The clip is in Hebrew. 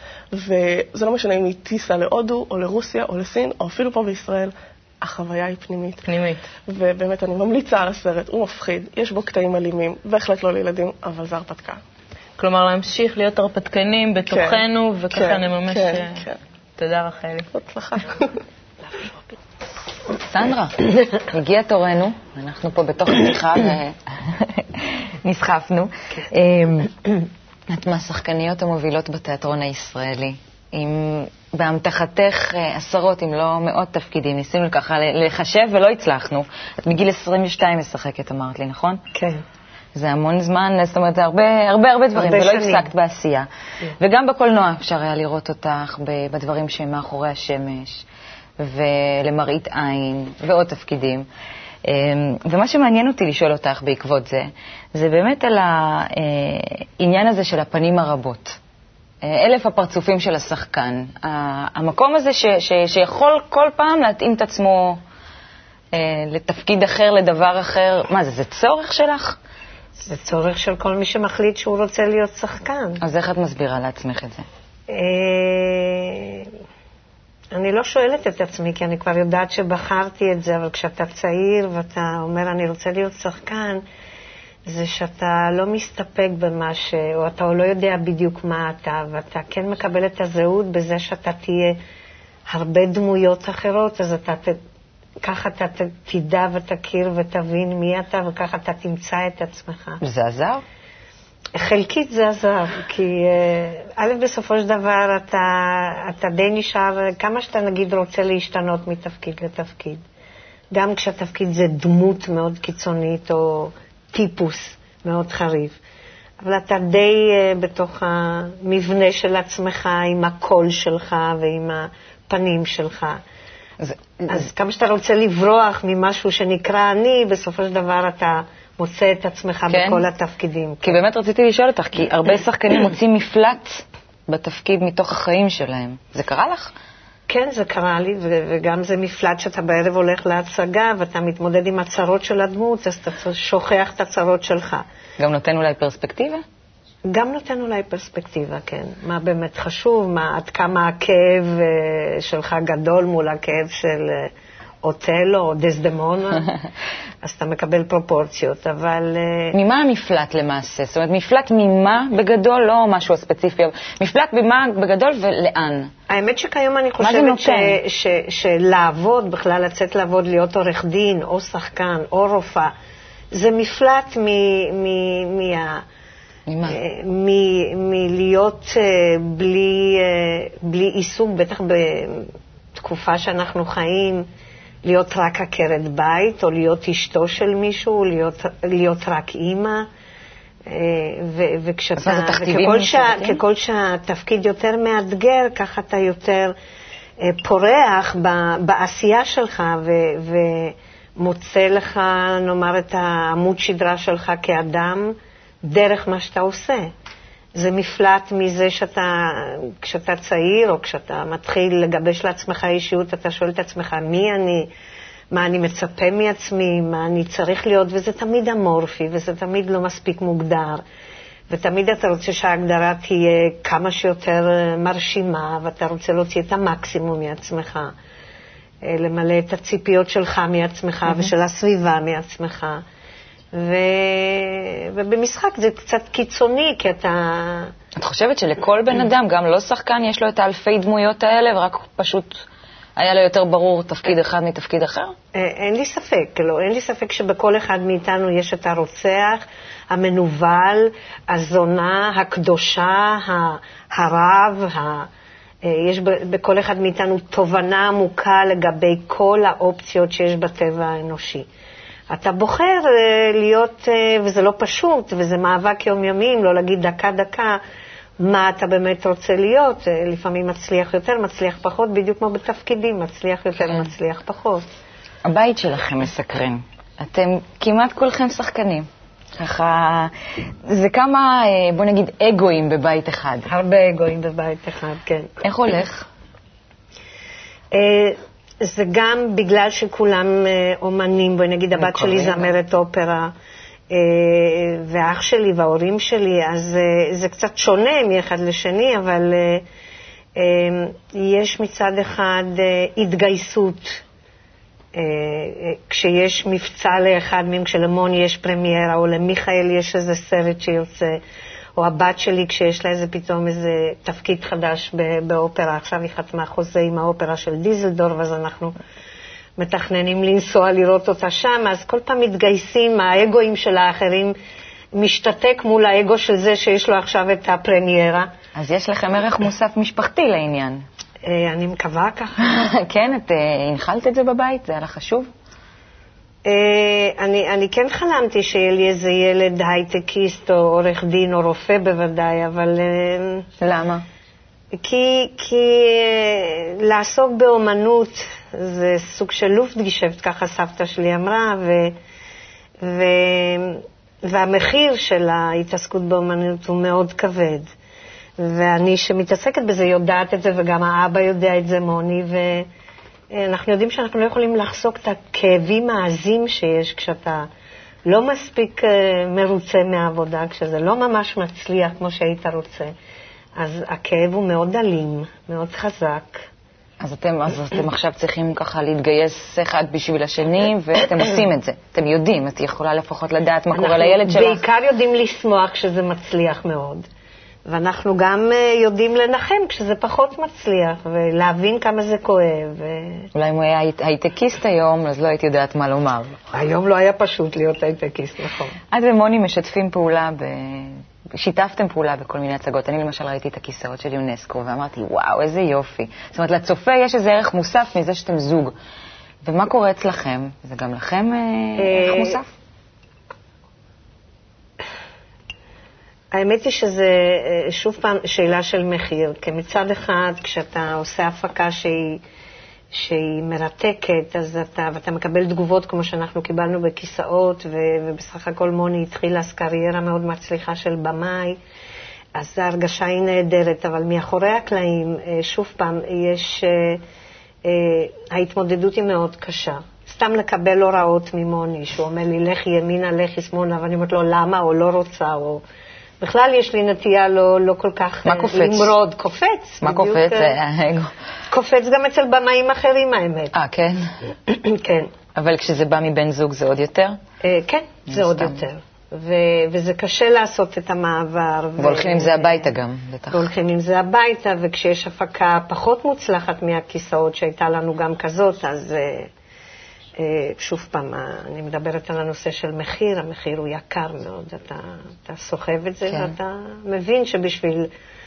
וזה לא משנה אם היא טיסה להודו, או לרוסיה, או לסין, או אפילו פה בישראל, החוויה היא פנימית. פנימית. ובאמת, אני ממליצה על הסרט, הוא מפחיד, יש בו קטעים אלימים, בהחלט לא לילדים, אבל זה הרפתקה. כלומר, להמשיך להיות הרפתקנים בתוכנו, וככה כן, נממש... כן, אה, כן. תודה, רחלי. בהצלחה. סנדרה, הגיע תורנו, אנחנו פה בתוך שיחה ונסחפנו. אמ, את מהשחקניות המובילות בתיאטרון הישראלי. עם, באמתחתך אה, עשרות, אם לא מאות תפקידים. ניסינו ככה לחשב ולא הצלחנו. את מגיל 22 משחקת, אמרת לי, נכון? כן. זה המון זמן, זאת אומרת, זה הרבה הרבה, הרבה דברים, הרבה ולא שנים. הפסקת בעשייה. וגם בקולנוע אפשר היה לראות אותך בדברים שהם מאחורי השמש, ולמראית עין, ועוד תפקידים. אמ, ומה שמעניין אותי לשאול אותך בעקבות זה, זה באמת על העניין הזה של הפנים הרבות. אה, אלף הפרצופים של השחקן. המקום הזה ש, ש, שיכול כל פעם להתאים את עצמו אה, לתפקיד אחר, לדבר אחר. מה זה, זה צורך שלך? זה צורך של כל מי שמחליט שהוא רוצה להיות שחקן. אז איך את מסבירה לעצמך את זה? אה, אני לא שואלת את עצמי, כי אני כבר יודעת שבחרתי את זה, אבל כשאתה צעיר ואתה אומר, אני רוצה להיות שחקן, זה שאתה לא מסתפק במה ש... או אתה לא יודע בדיוק מה אתה, ואתה כן מקבל את הזהות בזה שאתה תהיה הרבה דמויות אחרות, אז אתה ת... ככה אתה ת... תדע ותכיר ותבין מי אתה, וככה אתה תמצא את עצמך. זה עזר? חלקית זה עזר, כי אה, א', בסופו של דבר אתה, אתה די נשאר, כמה שאתה נגיד רוצה להשתנות מתפקיד לתפקיד. גם כשהתפקיד זה דמות מאוד קיצונית או טיפוס מאוד חריף. אבל אתה די אה, בתוך המבנה של עצמך, עם הקול שלך ועם הפנים שלך. זה, אז כמה שאתה רוצה לברוח ממשהו שנקרא אני, בסופו של דבר אתה מוצא את עצמך כן? בכל התפקידים. כי באמת רציתי לשאול אותך, כי הרבה שחקנים מוצאים מפלט בתפקיד מתוך החיים שלהם. זה קרה לך? כן, זה קרה לי, ו- וגם זה מפלט שאתה בערב הולך להצגה ואתה מתמודד עם הצרות של הדמות, אז אתה שוכח את הצרות שלך. גם נותן אולי פרספקטיבה? גם נותן אולי פרספקטיבה, כן. מה באמת חשוב, מה, עד כמה הכאב uh, שלך גדול מול הכאב של uh, אוטלו או דסדמונה. אז אתה מקבל פרופורציות, אבל... אה, ממה המפלט למעשה? זאת אומרת, מפלט ממה בגדול, לא משהו ספציפי, מפלט ממה בגדול ולאן? האמת שכיום אני חושבת ש, ש, שלעבוד, בכלל לצאת לעבוד, להיות עורך דין, או שחקן, או רופאה, זה מפלט מ... מ, מה, ממה? אה, מלהיות אה, בלי, בלי עיסוק, בטח בתקופה שאנחנו חיים. להיות רק עקרת בית, או להיות אשתו של מישהו, להיות, להיות רק אימא. אה, ו- וכשאתה, וככל שה, ככל שהתפקיד יותר מאתגר, ככה אתה יותר אה, פורח ב- בעשייה שלך ו- ומוצא לך, נאמר, את העמוד שדרה שלך כאדם דרך מה שאתה עושה. זה מפלט מזה שאתה, כשאתה צעיר או כשאתה מתחיל לגבש לעצמך אישיות, אתה שואל את עצמך מי אני, מה אני מצפה מעצמי, מה אני צריך להיות, וזה תמיד אמורפי וזה תמיד לא מספיק מוגדר. ותמיד אתה רוצה שההגדרה תהיה כמה שיותר מרשימה, ואתה רוצה להוציא את המקסימום מעצמך, אה, למלא את הציפיות שלך מעצמך mm-hmm. ושל הסביבה מעצמך. ו... ובמשחק זה קצת קיצוני, כי אתה... את חושבת שלכל בן אדם, גם לא שחקן, יש לו את האלפי דמויות האלה, ורק פשוט היה לו יותר ברור תפקיד אחד מתפקיד אחר? אה, אין לי ספק, לא, אין לי ספק שבכל אחד מאיתנו יש את הרוצח, המנוול, הזונה, הקדושה, הרב, ה... אה, יש בכל אחד מאיתנו תובנה עמוקה לגבי כל האופציות שיש בטבע האנושי. אתה בוחר אה, להיות, אה, וזה לא פשוט, וזה מאבק יומיומי, אם לא להגיד דקה-דקה, מה אתה באמת רוצה להיות. אה, לפעמים מצליח יותר, מצליח פחות, בדיוק כמו בתפקידים, מצליח יותר, כן. מצליח פחות. הבית שלכם מסקרן. אתם כמעט כולכם שחקנים. ככה, זה כמה, בוא נגיד, אגואים בבית אחד. הרבה אגואים בבית אחד, כן. איך הולך? זה גם בגלל שכולם אה, אומנים, בואי נגיד הבת שלי זמרת אופרה, אה, ואח שלי וההורים שלי, אז אה, זה קצת שונה מאחד לשני, אבל יש מצד אחד התגייסות. כשיש מבצע לאחד מהם, כשלמון יש פרמיירה, או למיכאל יש איזה סרט שיוצא, או הבת שלי כשיש לה איזה פתאום איזה תפקיד חדש באופרה, עכשיו היא חתמה חוזה עם האופרה של דיזלדור, אז אנחנו מתכננים לנסוע לראות אותה שם, אז כל פעם מתגייסים, האגואים של האחרים משתתק מול האגו של זה שיש לו עכשיו את הפרמיירה. אז יש לכם ערך מוסף משפחתי לעניין. אה, אני מקווה ככה. כן, את אה, הנחלת את זה בבית? זה היה לך חשוב? אה, אני, אני כן חלמתי שיהיה לי איזה ילד הייטקיסט או עורך דין או רופא בוודאי, אבל... אה, למה? כי, כי אה, לעסוק באומנות זה סוג של לופטגישפט, ככה סבתא שלי אמרה, ו, ו, והמחיר של ההתעסקות באומנות הוא מאוד כבד. ואני שמתעסקת בזה יודעת את זה, וגם האבא יודע את זה, מוני, ו... אנחנו יודעים שאנחנו לא יכולים לחסוק את הכאבים העזים שיש כשאתה לא מספיק אה, מרוצה מהעבודה, כשזה לא ממש מצליח כמו שהיית רוצה. אז הכאב הוא מאוד אלים, מאוד חזק. אז אתם, אז אתם עכשיו צריכים ככה להתגייס אחד בשביל השני, ואתם עושים את זה. אתם יודעים, את יכולה לפחות לדעת מה קורה לילד שלך. אנחנו בעיקר יודעים לשמוח כשזה מצליח מאוד. ואנחנו גם אה, יודעים לנחם כשזה פחות מצליח, ולהבין כמה זה כואב. אולי אם הוא היה הייטקיסט היום, אז לא הייתי יודעת מה לומר. היום לא היה פשוט להיות הייטקיסט, נכון. את ומוני משתפים פעולה ב... שיתפתם פעולה בכל מיני הצגות. אני למשל ראיתי את הכיסאות של יונסקו ואמרתי, וואו, איזה יופי. זאת אומרת, לצופה יש איזה ערך מוסף מזה שאתם זוג. ומה קורה אצלכם? זה גם לכם אה, ערך מוסף? האמת היא שזה אה, שוב פעם שאלה של מחיר, כי מצד אחד, כשאתה עושה הפקה שהיא, שהיא מרתקת, אז אתה, ואתה מקבל תגובות כמו שאנחנו קיבלנו בכיסאות, ו, ובסך הכל מוני התחילה אז קריירה מאוד מצליחה של במאי, אז ההרגשה היא נהדרת, אבל מאחורי הקלעים, אה, שוב פעם, יש, אה, ההתמודדות היא מאוד קשה. סתם לקבל הוראות ממוני, שהוא אומר לי, לכי ימינה, לכי שמאלה, ואני אומרת לו, למה, או לא רוצה, או... בכלל יש לי נטייה לא, לא כל כך מה קופץ? למרוד. קופץ. מה קופץ? אה, קופץ גם אצל במאים אחרים, האמת. אה, כן? כן. אבל כשזה בא מבן זוג זה עוד יותר? אה, כן, זה עוד יותר. ו- וזה קשה לעשות את המעבר. והולכים עם זה הביתה גם, בטח. והולכים עם זה הביתה, וככשיש הפקה פחות מוצלחת מהכיסאות, שהייתה לנו גם כזאת, אז אה, אה, שוב פעם, אה, אני מדברת על הנושא של מחיר, המחיר הוא יקר מאוד. אתה, אתה סוחב את זה כן. ואתה מבין שבשביל